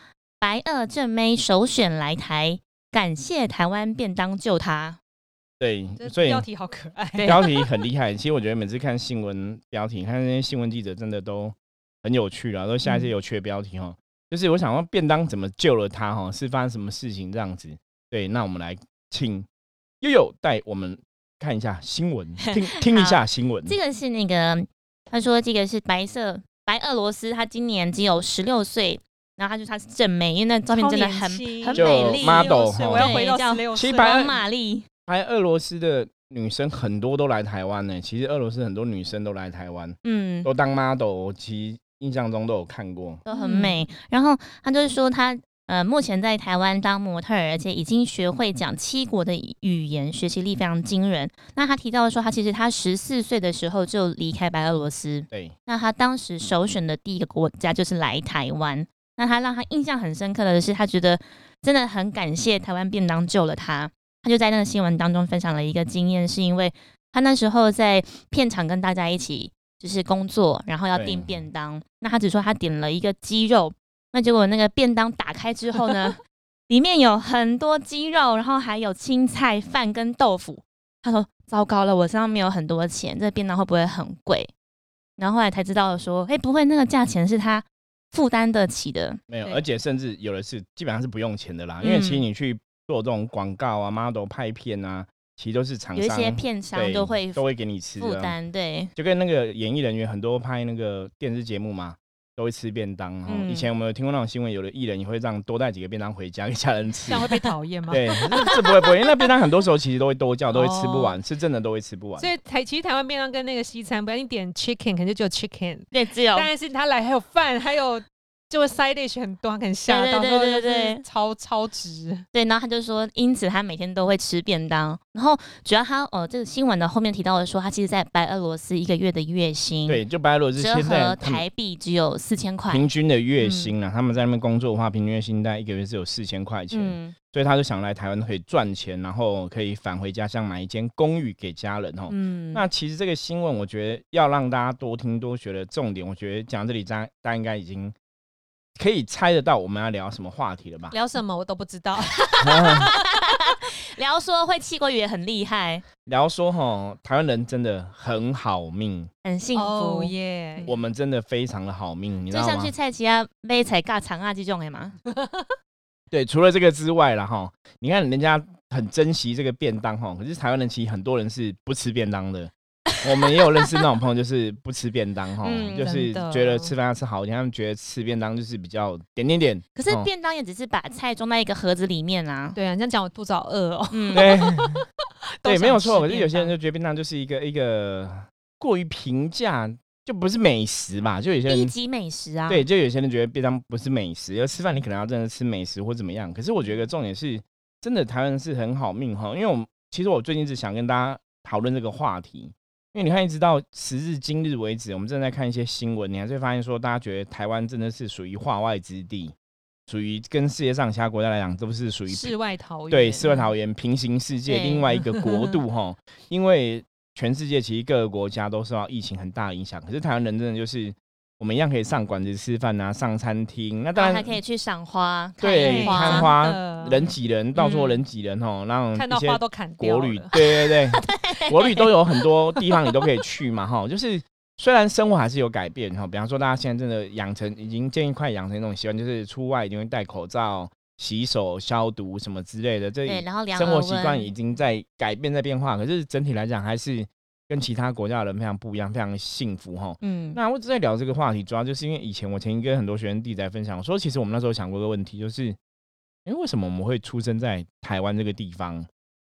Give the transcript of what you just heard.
白二正妹首选来台，感谢台湾便当救她。对，这所以标题好可爱，对标题很厉害。其实我觉得每次看新闻标题，看那些新闻记者真的都很有趣啦，都下一些嗯有趣的标题哦。就是我想要便当怎么救了他哈，是发生什么事情这样子？对，那我们来请悠悠带我们看一下新闻，听 听一下新闻。这个是那个他说这个是白色白俄罗斯，她今年只有十六岁，然后她就她是正妹，因为那照片真的很超年轻很就美丽， model 16岁哈我要回到对叫十六岁， 700黄玛丽。还有俄罗斯的女生很多都来台湾呢、其实俄罗斯很多女生都来台湾，嗯，哦都当 model，我其实印象中都有看过。都嗯很美。然后他就是说他。呃，目前在台湾当模特儿，而且已经学会讲七国的语言，学习力非常惊人。那他提到说，他其实他十四岁的时候就离开白俄罗斯，对，那他当时首选的第一个国家就是来台湾。那他让他印象很深刻的是，他觉得真的很感谢台湾便当救了他。他就在那个新闻当中分享了一个经验，是因为他那时候在片场跟大家一起就是工作，然后要对订便当。那他只说他点了一个鸡肉，那结果那个便当打开之后呢，里面有很多鸡肉，然后还有青菜、饭跟豆腐。他说：“糟糕了，我身上没有很多钱，这便当会不会很贵？”然后后来才知道说：“哎、不会，那个价钱是他负担得起的。没有，对而且甚至有的是基本上是不用钱的啦，因为其实嗯你去做这种广告啊、model 拍片啊，其实都是厂有一商些片商对都会都会给你吃负的啊，担，对，就跟那个演艺人员很多拍那个电视节目嘛。都会吃便当哦。嗯以前我们有听过那种新闻，有的艺人也会让多带几个便当回家给家人吃这。样会被讨厌吗？ 对，这这不会不会，因为那便当很多时候其实都会多叫，都会哦吃不完，是真的都会吃不完所。以台其实台湾便当跟那个西餐，不要你点 chicken，可能就只有 chicken，对，只有当然是他来还有饭，还有就 side dish 很多，很吓到，对对说对对就是对超超值，对，然后他就说，因此他每天都会吃便当。然后主要他呃，这个新闻的后面提到的说，他其实在白俄罗斯一个月的月薪，，对，就白俄罗斯折现合在他们台币只有四千块。嗯平均的月薪啊，他们在那边工作的话，平均月薪大概一个月是有四千块钱。嗯，所以他就想来台湾可以赚钱，然后可以返回家乡买一间公寓给家人哦。嗯，那其实这个新闻，我觉得要让大家多听多学的重点，我觉得讲到这里，大家大家应该已经可以猜得到我们要聊什么话题了 吧？聊什么我都不知道。聊说会七国语也很厉害，聊说哈，台湾人真的很好命，很 幸福。哦耶我们真的非常的好命，你知就道像吗去？菜市啊买菜尬长啊这种的嘛，对，除了这个之外啦哈，你看人家很珍惜这个便当哈，可是台湾人其实很多人是不吃便当的。我们也有认识那种朋友，就是不吃便当哈，嗯就是真的觉得吃饭要吃好一点，他们觉得吃便当就是比较点点点。可是哦便当也只是把菜装在一个盒子里面啊。对啊，你这样讲我肚子好饿 哦。嗯，对都对，想没有错。吃可是有些人便就觉得便当就是一个一个过于平价，就不是美食吧？就有些低人级美食啊。对，就有些人觉得便当不是美食，要吃饭你可能要真的吃美食或怎么样。可是我觉得重点是，真的台湾人是很好命哈，因为我们其实我最近一直想跟大家讨论这个话题，因为你看一直到时至今日为止，我们正在看一些新闻，你还是会发现说，大家觉得台湾真的是属于化外之地，属于跟世界上其他国家来讲都是属于世外啊桃源，啊对世外桃源、平行世界对另外一个 国度哈，因为全世界其实各个国家都受到疫情很大的影响，可是台湾人真的就是我们一样可以上馆子吃饭啊，上餐厅，那当然后然还可以去赏花、看对樱看花花。真的人挤人，到处嗯人挤人哦，让看一到些花都砍掉国旅了，对对 对，国旅都有很多地方你都可以去嘛哈，就是。虽然生活还是有改变哈，比方说大家现在真的养成，已经建议快养成一种习惯，就是出外一定会戴口罩，洗手、消毒什么之类的，这对，然后量生活耳习惯温已经在改变、在变化。可是整体来讲，还是跟其他国家的人非常不一样，非常幸福哈。嗯，那我一直在聊这个话题，主要就是因为以前我曾经跟很多学生弟子在分享说，其实我们那时候想过一个问题，就是，诶，为什么我们会出生在台湾这个地方？